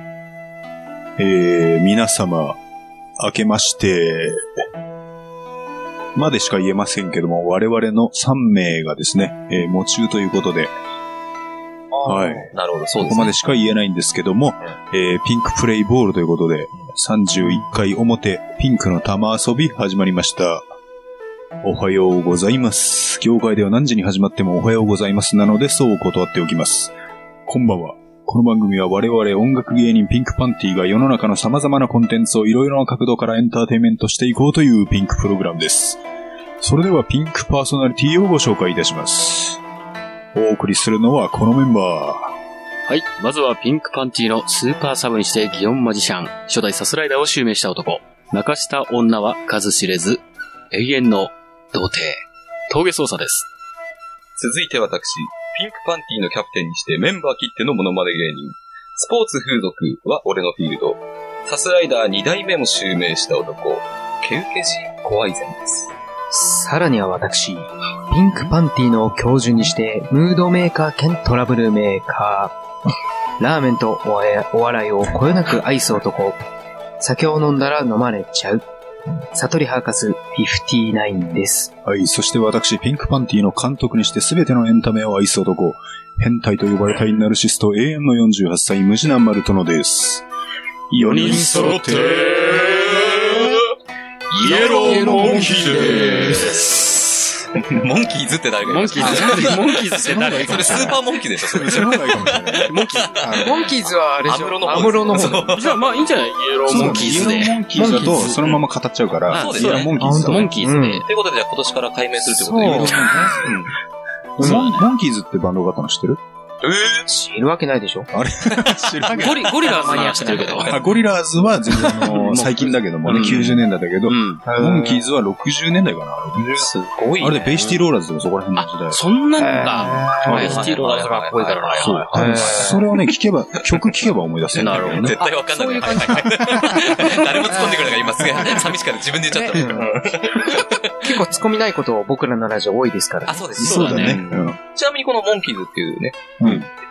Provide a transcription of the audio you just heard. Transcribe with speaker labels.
Speaker 1: えー、皆様、明けまして、までしか言えませんけども、我々の3名がですね、えー、喪中ということで、はい。
Speaker 2: なるほど、そ
Speaker 1: こ
Speaker 2: うで
Speaker 1: こ
Speaker 2: す
Speaker 1: ま
Speaker 2: ね。
Speaker 1: でしか言えないんですけども、えー、ピンクプレイボールということで、31回表、ピンクの玉遊び始まりました。おはようございます。業界では何時に始まってもおはようございますなので、そう断っておきます。こんばんは。この番組は我々音楽芸人ピンクパンティが世の中の様々なコンテンツをいろいろな角度からエンターテインメントしていこうというピンクプログラムです。それではピンクパーソナリティをご紹介いたします。お送りするのはこのメンバー。
Speaker 2: はい。まずはピンクパンティのスーパーサブにしてギオンマジシャン、初代サスライダーを襲名した男、泣かした女は数知れず、永遠の童貞、峠捜査です。
Speaker 3: 続いて私、ピンクパンティのキャプテンにしてメンバー切ってのモノマネ芸人。スポーツ風俗は俺のフィールド。サスライダー2代目も襲名した男。ケウケジ怖いぜです。
Speaker 4: さらには私、ピンクパンティの教授にして、ムードメーカー兼トラブルメーカー。ラーメンとお笑いお笑いをこよなく愛す男。酒を飲んだら飲まれちゃう。サトリハーカス59です。
Speaker 1: はい。そして私、ピンクパンティの監督にして全てのエンタメを愛す男、変態と呼ばれたいナルシスト、永遠の48歳、無地南丸殿です。4人揃って、イエローモンキーです。
Speaker 3: モンキーズって誰がい
Speaker 2: モンキーズ、モンキーズって誰
Speaker 3: それスーパーモンキーでしょ、それ。
Speaker 1: 知らないかもしれない。
Speaker 2: モンキーズ。
Speaker 4: モンキーズはあれ
Speaker 3: でしょ安室の方です
Speaker 4: 方。
Speaker 2: じゃあまあいいんじゃないイエローモンキーズ
Speaker 1: イエロー
Speaker 2: で。
Speaker 1: モンキーズだと、そのまま語っちゃうから、
Speaker 2: あ
Speaker 3: そうで
Speaker 1: い
Speaker 3: すね
Speaker 1: や、モンキーズだ
Speaker 2: モ
Speaker 1: ね
Speaker 2: ンキーズで。
Speaker 3: ということで、じゃあ今年から改名するってことで。
Speaker 4: そう
Speaker 1: うんモンモンキーズってバンドがあったの知ってる
Speaker 4: 知るわけないでしょ。
Speaker 1: 知ら
Speaker 2: ゴリ、ゴリラーズには知ってるけど。
Speaker 1: あ、ゴリラーズは全然あの、最近だけどもね、
Speaker 2: うん
Speaker 1: 90年代だけど、
Speaker 2: うん。
Speaker 1: モンキーズは60年代かな。
Speaker 2: すごいね
Speaker 1: あれでベイシティローラーズとかそこら辺の時代
Speaker 2: あ、。そんな
Speaker 4: え
Speaker 2: ん
Speaker 4: ー
Speaker 2: だ。
Speaker 1: は
Speaker 2: ベ
Speaker 1: い
Speaker 2: イシティローラーズがかっこいいからな。
Speaker 1: そう。
Speaker 2: は
Speaker 1: あ
Speaker 4: へ
Speaker 1: の
Speaker 4: ー
Speaker 1: それをね、聞けば、曲聞けば思い出せるんだよ
Speaker 2: なるほどね
Speaker 3: 絶対わかんなくない。はいはいはい誰も突っ込んでくれないから今すげえ寂しくなって自分で言っちゃっ
Speaker 4: 結構突っ込みないことを僕らのラジオ多いですか
Speaker 3: た。
Speaker 4: ら
Speaker 3: あ、。そうです。
Speaker 1: そうだね。
Speaker 2: そう
Speaker 1: うん
Speaker 3: ちなみにこのモンキーズっていうね、
Speaker 1: うん